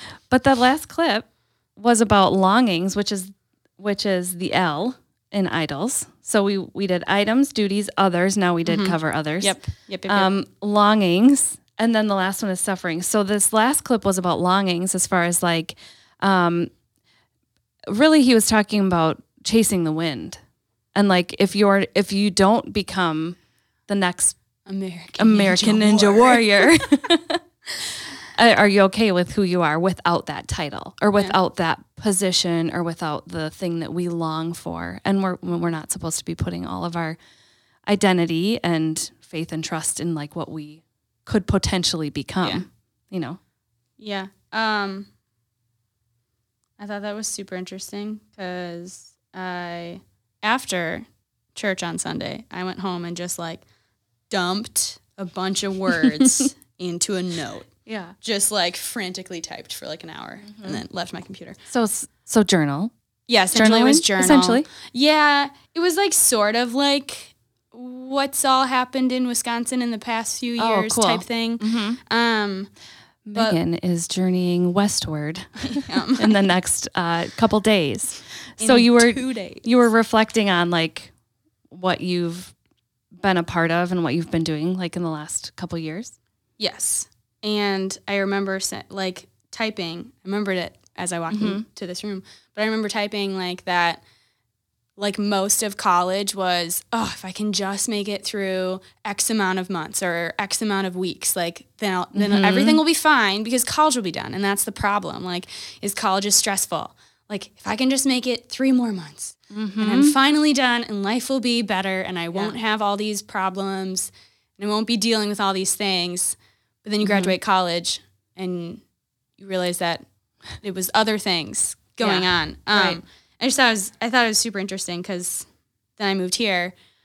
But the last clip was about longings, which is which is the L in idols. So we we did items, duties, others. Now we did cover others. Yep. Yep. Yep. yep. um, longings, and then the last one is suffering. So this last clip was about longings, as far as like, um, really, he was talking about chasing the wind, And like if you're if you don't become the next American American Ninja, Warrior, uh, are you okay with who you are without that title or without that position or without the thing that we long for? And we're we're not supposed to be putting all of our identity and faith and trust in like what we could potentially become. Yeah. You know. Yeah. Um, I thought that was super interesting because I, after church on Sunday, I went home and just like dumped a bunch of words into a note. Yeah. Just like frantically typed for like an hour and then left my computer. So so journal. Yeah, essentially it was journal. essentially? Yeah, it was like sort of like what's all happened in Wisconsin in the past few Oh, years cool. type thing. Um, But- Megan is journeying westward in the next uh, couple days. So you were you were reflecting on like what you've been a part of and what you've been doing like in the last couple years. Yes. And I remember like typing, I remembered it as I walked Mm-hmm. into this room, but I remember typing like that, like most of college was, oh, if I can just make it through X amount of months or X amount of weeks, like then, I'll, then Mm-hmm. everything will be fine because college will be done. And that's the problem. Like, is college is stressful. Like, if I can just make it three more months and Mm-hmm. I'm finally done and life will be better and I won't have all these problems and I won't be dealing with all these things. But then you Mm-hmm. graduate college and you realize that it was other things going Yeah. on. Um, Right. I just thought it was, I thought it was super interesting because then I moved here